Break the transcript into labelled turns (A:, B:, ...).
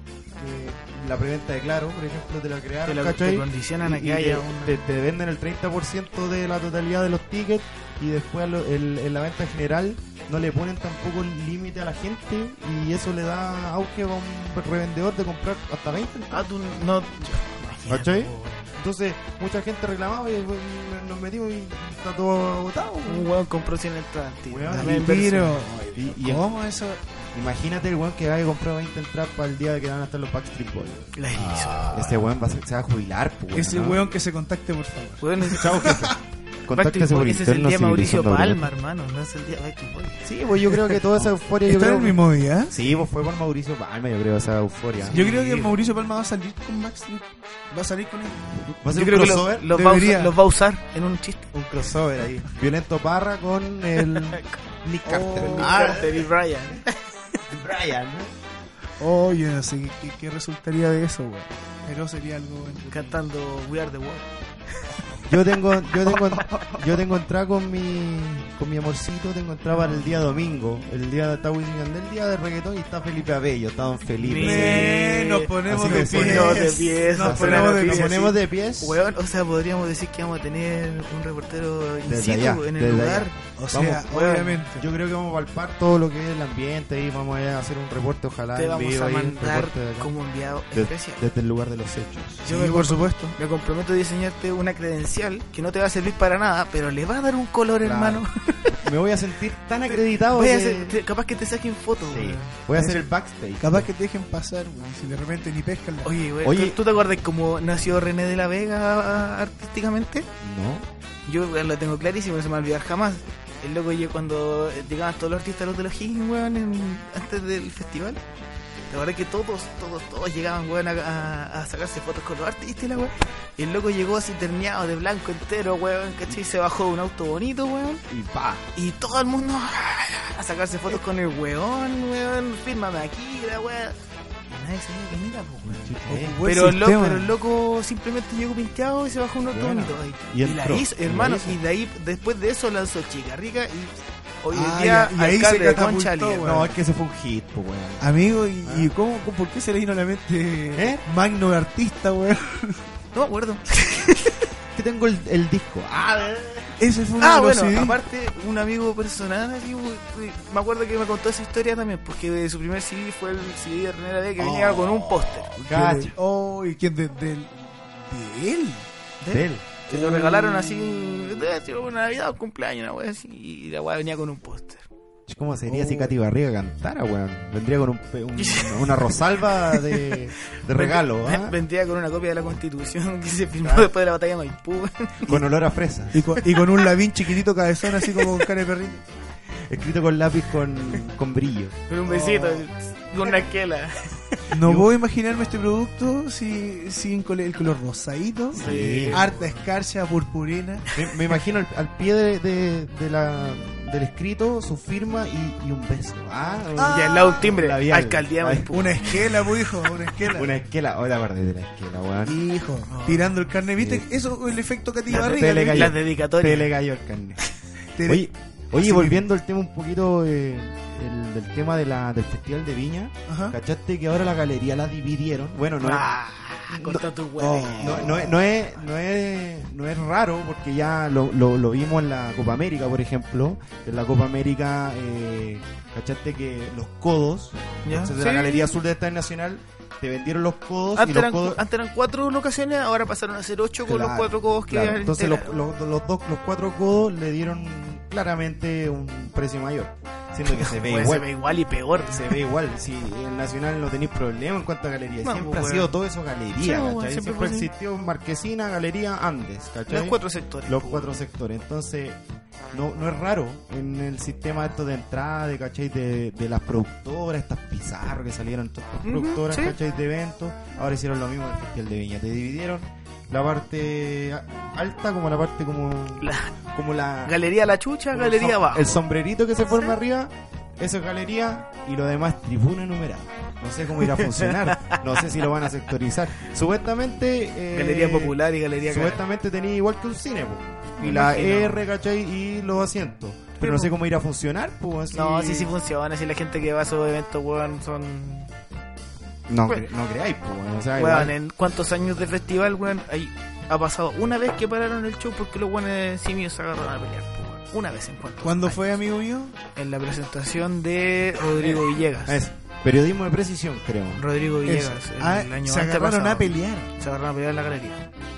A: que la preventa de Claro, por ejemplo, te la crearon,
B: Te, la-
A: ¿cachai?
B: te condicionan a
A: Y- y
B: que haya
A: te,
B: un...
A: te- te venden el 30% de la totalidad de los tickets y después lo- el- en la venta general no le ponen tampoco límite a la gente y eso le da auge a un revendedor de comprar hasta 20.
B: Ah, tú no...
A: ¿Cachai? Entonces mucha gente reclamaba y pues, nos metimos y está todo agotado.
B: Un
A: weón.
B: hueón compró 100 entradas, tío.
A: Weón,
B: Dame
A: y
B: inversión.
A: Y- y-
C: ¿Cómo eso?
A: Imagínate el weón que va y comprar 20 entradas para el día que van a estar los Backstreet Boys.
B: La hizo.
A: Ese weón va a, ser- se va a jubilar, pues,
C: Ese
A: ¿no?
C: weón que se contacte, por favor.
B: Weón, ese-
A: Contáctese
B: Backstreet
A: por
B: Boys, ese es el
A: este interno
B: día de Mauricio
A: civilizando
B: Palma, hermano. No es el día de Backstreet Boys.
A: Boleto. Sí, pues yo creo que toda esa euforia. yo
C: ¿Está en
A: creo
C: el
A: que-
C: mismo día?
A: Sí, pues fue por Mauricio Palma, yo creo, esa euforia.
C: Yo creo que Mauricio Palma va a salir con Max. Va a salir con él.
A: Va a
B: Yo
A: ser
B: creo
A: un
B: que lo-
A: crossover,
B: los, va a
C: debería.
B: usar, los va a usar en un chiste.
A: un crossover ahí. Violento Parra con el Nick Carter.
B: Oh,
A: Ah,
B: Carter y Brian.
A: Brian, ¿no?
C: Oye, no sé qué, qué- qué resultaría de eso, weón. Pero sería algo.
B: Cantando We Are The World.
A: Yo tengo, yo tengo, yo tengo entrada con mi, con mi amorcito, tengo entrada para el día domingo, el día de está Wisin y Yandel, el día de reggaetón y está Felipe Abello, está Don Felipe.
C: Eh, nos
A: Así
C: ponemos de
A: que nos ponemos de
C: pies.
B: pies,
C: Nos
B: nos
C: ponemos de
B: ponemos
A: Nos
C: pies.
A: ponemos de pies.
B: Weón, o sea, podríamos decir que vamos a tener un reportero in
A: Desde
B: situ
A: allá,
B: en el
A: desde
B: lugar.
A: allá.
C: O sea,
B: Vamos, weón.
C: obviamente.
A: Yo creo que vamos a palpar todo lo que es el ambiente y vamos a hacer un reporte, ojalá
B: Te
A: en
B: vamos
A: vivo
B: a
A: ahí, un
B: mandar
A: reporte de acá.
B: como enviado
A: De-
B: especial.
A: desde el lugar de los hechos.
C: Sí,
B: Yo me
C: por
B: compro-
C: supuesto.
B: Me comprometo a diseñarte una credencial que no te va a servir para nada, pero le va a dar un color,
A: Claro.
B: hermano.
A: Me voy a sentir tan acreditado.
B: Voy a
A: que-
B: hacer- te- capaz que te saquen fotos.
A: Sí.
B: weón.
A: Voy a hacer el backstage.
C: Capaz que te dejen pasar, weón. Si de repente ni pescan. la-
B: Oye, weón,
A: Oye.
B: ¿tú, tú te acuerdas cómo nació René de la Vega ah, artísticamente?
A: No.
B: Yo weón, lo tengo clarísimo, no se me va a olvidar jamás. El loco, yo cuando eh, llegaban todos los artistas, los de los Higgins, weón, en- antes del festival, la verdad que todos, todos, todos llegaban, weón, a, a- a sacarse fotos con los artistas y la weón. Y el loco llegó así terneado de blanco entero, weón, ¿cachai? Se bajó de un auto bonito, weón.
A: Y pa.
B: Y todo el mundo ¡ah! a sacarse fotos con el weón, weón, fírmame aquí, la weón. Y nadie sabía quién era, pues, weón.
A: Eh,
C: Buen
B: Pero el, loco,
C: sistema.
B: pero el loco simplemente llegó pinteado y se bajó un auto
A: Buena.
B: bonito ahí.
A: Y
B: Y,
A: entró,
B: la hizo,
A: y la
B: hermano,
A: hizo.
B: y de ahí, después de eso lanzó Chica Rica y hoy
C: Ah,
B: en
C: ya,
B: día
C: y ahí se
B: alcalde de
C: catapultó,
B: Concha Alía.
C: weón.
A: No, es que ese fue un hit, pues, weón.
C: Amigo, ¿y,
A: Ah.
C: y cómo, cómo- por qué se le vino a la mente
A: ¿Eh?
C: Magno de artista, weón?
B: No me acuerdo.
A: que tengo el, el disco. Ah,
C: Ese fue uno
B: Ah,
C: de los
B: bueno,
C: CD.
B: aparte, un amigo personal, así, we- we- me acuerdo que me contó esa historia también, porque de su primer CD fue el CD de René vez que venía con un Oh. póster.
A: Cacho.
C: Oh, ¿y quién? De, del- de él.
B: De él. Que lo regalaron así, de, tipo, una Navidad o cumpleaños, una wea así, y la wea venía con un póster.
A: ¿Cómo sería si Katy Barriga cantara, weón? Vendría con un, pe- un- una rosalba de, de regalo,
B: Ven-
A: ¿ah?
B: Vendría con una copia de la constitución que se firmó después de la batalla de Maipú.
A: Con olor a fresa.
C: Y con, y con un lavín chiquitito cabezón, así como con cara de perrito.
A: Escrito con lápiz con, con brillo.
B: Con un besito,
A: Oh.
B: con una esquela.
C: No puedo imaginarme este producto si- sin col- el color rosadito,
A: Sí.
C: harta escarcha, purpurina.
A: Me, me imagino al, al pie de, de- de la, del escrito su firma y, y un beso. Ah,
B: y al lado un timbre,
A: labial.
B: alcaldía de
A: Ay,
B: Maipú.
C: Una esquela, pues, hijo, una esquela.
A: Una esquela. Hoy la guardé de la esquela, weón.
C: Hijo,
B: Oh.
C: tirando el carne, ¿viste? Eso es el efecto Katy
A: La
C: Barriga.
A: tele
C: ¿viste?
A: gallo.
B: Las dedicatorias.
A: Tele gallo al carne.
C: Tele-
A: Oye, Oye,
C: Así
A: volviendo al tema un poquito eh, el- del tema de la, del Festival de Viña,
C: Ajá.
A: ¿cachaste que ahora la galería la dividieron? Bueno, no,
B: Ah, con tanto huevo.
A: es, no, no es, no, es, no, es, no es raro porque ya lo, lo, lo vimos en la Copa América, por ejemplo. En la Copa América, eh, ¿cachaste que los codos,
B: ¿Ya?
A: entonces de
B: Sí.
A: la Galería Sur de Estadio Nacional, te vendieron los codos y
B: Antes
A: los
B: eran,
A: codos...
B: antes eran cuatro locaciones, ahora pasaron a ser ocho con los
A: Claro,
B: cuatro codos que
A: claro,
B: eran-
A: entonces
B: era-
A: los, los- los dos, los cuatro codos le dieron claramente un precio mayor, siendo que se ve
B: Pues,
A: igual.
B: se ve igual y peor.
A: se ve igual. Si el Nacional no tenéis problema en cuanto a galerías,
B: No,
A: siempre
B: pues,
A: ha
B: weón.
A: sido todo eso
B: Sí,
A: galería,
B: weón, siempre
A: ¿cachai? Siempre,
B: fue así.
A: existió Marquesina, Galería, Andes, ¿cachai?
B: Los cuatro sectores.
A: Los cuatro sectores. Entonces, no, no es raro en el sistema esto de entrada, de, ¿cachai? De, de las productoras, estas pizarras que salieron, todas estas
B: Ujú,
A: productoras,
B: sí.
A: ¿cachai? De eventos. Ahora hicieron lo mismo en el Festival de Viña. Te dividieron la parte a- alta como la parte como...
B: La-
A: como la...
B: Galería La Chucha,
A: como el
B: Galería
A: som-
B: Abajo.
A: El sombrerito que se forma arriba, eso es galería y lo demás tribuna numerada. No sé cómo irá a funcionar. no sé si lo van a sectorizar. Supuestamente... eh,
B: Galería Popular y Galería Cara.
A: Supuestamente tenía igual que un cine, po.
B: Me
A: Y la
B: imagino.
A: R, ¿cachai? Y los asientos. Pero no
B: po.
A: sé cómo irá a funcionar, pues.
B: No, sí, sí funciona. Si la gente que va a esos eventos, weón, son.
A: No,
B: Bueno.
A: cre- no creáis, pues. O sea,
B: Weón,
A: igual-
B: en cuántos años de festival, weón, hay- ha pasado una vez que pararon el show porque los weones simios se agarraron a pelear, po, weón. Una vez en cuanto.
C: ¿Cuándo fue, amigo mío?
B: En la presentación de
C: Eh,
B: Rodrigo Villegas.
A: Es periodismo de precisión, creo.
B: Rodrigo
C: Eso.
B: Villegas. en
C: Ah,
B: el año
C: se agarraron a pelear.
B: Se agarraron a pelear en la galería.